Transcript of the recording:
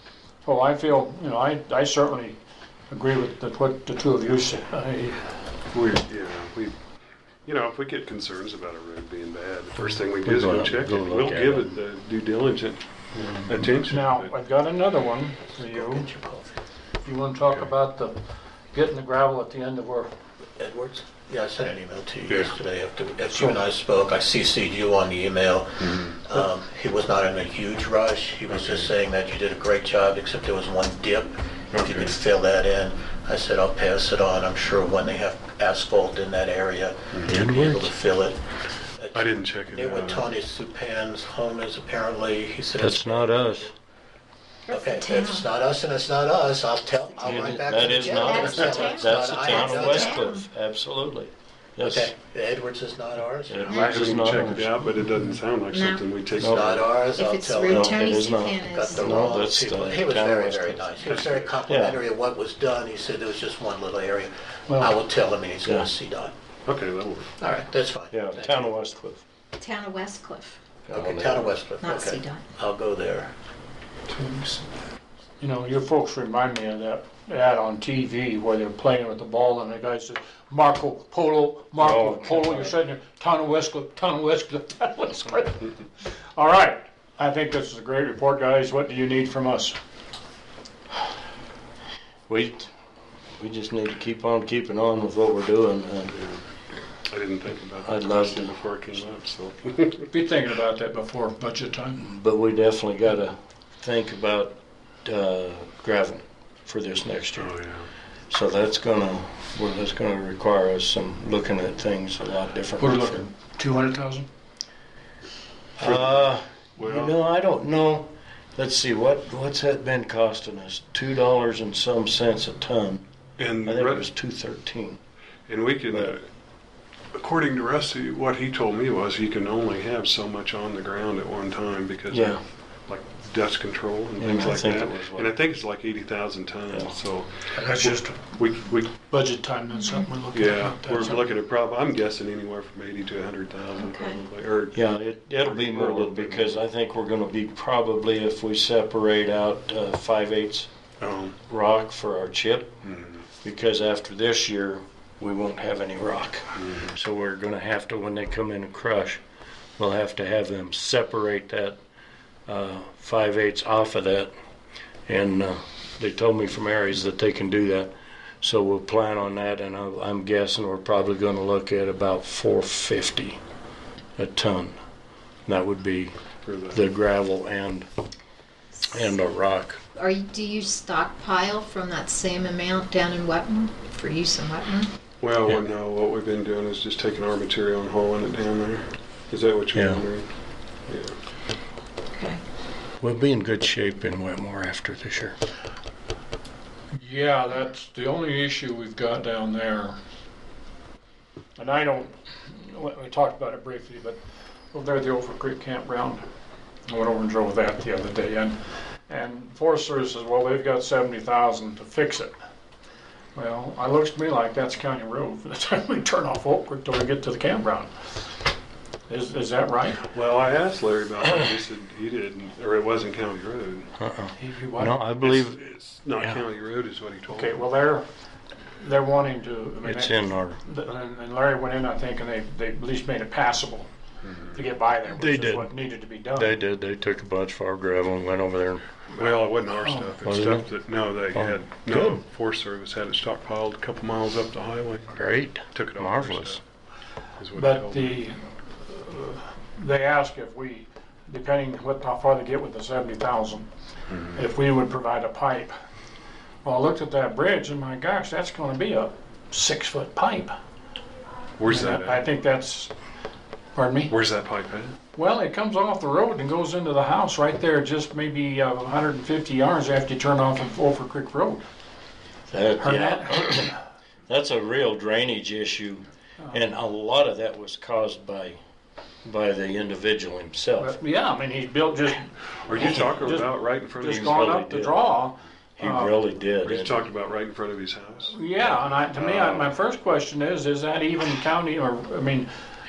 So I feel, you know, I, I certainly agree with the, what the two of you said. I, We, yeah, we, you know, if we get concerns about a road being bad, the first thing we do is We'll go go out- check it. go look We'll at give it. it the due diligent attention. now, but- I've got another one for you. If you wanna talk about the, getting the gravel at the end of where, Edwards? Yeah, I sent an email to you Yeah. yesterday after, after you and I spoke. I CC'd you on the email. Mm-hmm. Um, He was not in a huge rush. He was just saying that you did a great job, except there was one dip. If you could fill that in, I said, I'll pass it on. I'm sure when they have asphalt in that area, you'll be able to fill it. Mm-hmm. I didn't check it Near where out. Tony Supan's home is apparently, he said. That's not us. Okay, if it's not us and it's not us, I'll tell, I'll write back to the That is not, judge. us. That's that's the town. the I- town of I- West Cliff, absolutely. Yes. Okay, Edwards is not ours? Yeah, I it's haven't not checked us. it out, but it doesn't sound like No. something we take. No. Not ours, If I'll it's tell through them. Tony it is not. Supan Got is. the No, wrong that's people. the He was town very, west very coast. nice. He was very complimentary of what was done. He said there was just one little area. I will tell him and he's Yeah. gonna see Don. Okay, that'll work. All right, that's fine. Yeah, Thank town you. of West Cliff. Town of Westcliff, Okay, town of Westcliff, not okay. CDOT. I'll go there. you know, your folks remind me of that ad on TV where they're playing with the ball and the guy says, Marco Polo, Marco Oh, Polo, you're God. sitting there, town of Westcliff, town of Westcliff, town of Westcliff. All right, I think this is a great report, guys. What do you need from us? We, we just need to keep on keeping on with what we're doing. uh, and I didn't think about I'd that love question to. before it came up, so. Be thinking about that before budget time. But we definitely gotta think about, uh, gravel for this next year. Oh, yeah. So that's gonna, well, that's gonna require us some looking at things a lot What differently. are we looking, two hundred thousand? Uh, you Well- know, I don't know. Let's see, what, what's that been costing us? Two dollars and some cents a ton. And, I think it Ru- was two thirteen. and we can, uh, according to Rusty, what he told me was you can only have so much on the ground at one time because Yeah. of like dust control and Yeah, things I like think it that. was what- And I think it's like eighty thousand Yeah. tons, so That's just we, we, budget time, that's something we're looking at. yeah, That's we're something- looking at prob, I'm guessing anywhere from eighty to a hundred thousand Okay. probably, or. Yeah, it, it'll be more little because I think we're gonna be probably, if we separate out, uh, five eighths Um, rock for our chip, mhm. because after this year, we won't have any rock. Mm-hmm. So we're gonna have to, when they come in and crush, we'll have to have them separate that, uh, five eighths off of that. And, uh, they told me from Aries that they can do that. So we'll plan on that and I'm, I'm guessing we're probably gonna look at about four fifty a ton. That would be For the the, gravel and, and the rock. Are you, do you stockpile from that same amount down in Wetton for use in Wetton? well, Yeah. no, what we've been doing is just taking our material and hauling it down there. Is that what you're Yeah. wondering? Yeah. Okay. We'll be in good shape in Wetmore after this year. Yeah, that's the only issue we've got down there. And I don't, we we talked about it briefly, but over there at the Over Creek Campground, I went over and drove that the other day, and, and Forest Service says, well, they've got seventy thousand to fix it. Well, it looks to me like that's county road from the time we turn off Oak Creek till we get to the campground. Is, is that right? Well, I asked Larry about it. He said he didn't, or it wasn't county road. Uh-uh. No, Okay, I believe It's, it's not Yeah. county road, is what he told me. well, they're, they're wanting to. I mean, it's they- in our, The- And and Larry went in, I think, and they, they at least made it passable to get by there, They which is did. what needed to be done. they did, they took a bunch of our gravel and went over there. and- Well, it wasn't our stuff. It's Wasn't stuff it? that, no, they Oh, had, no, good. Forest Service had it stockpiled a couple miles up the highway. Great, Took it off. their marvelous. stuff, is what he But told me. the, uh, they asked if we, depending what, how far they get with the seventy thousand, if we would provide a pipe. Well, I looked at that bridge and my gosh, that's gonna be a six-foot pipe. Where's And that I I at? think that's, pardon me? Where's that pipe at? Well, it comes off the road and goes into the house right there, just maybe uh, a hundred and fifty yards after you turn off of Wolf Creek Road. That, Heard yeah, that? that's a real drainage issue, Oh. and a lot of that was caused by, by the individual himself. But, Yeah, I mean, he's built just, Are you talking Just- about right in front of just his, gone- gone really up the did. draw. He uh, really did. are you and- talking about right in front of his house? Yeah, and I, to me, I- my first question is, is that even county or, I mean,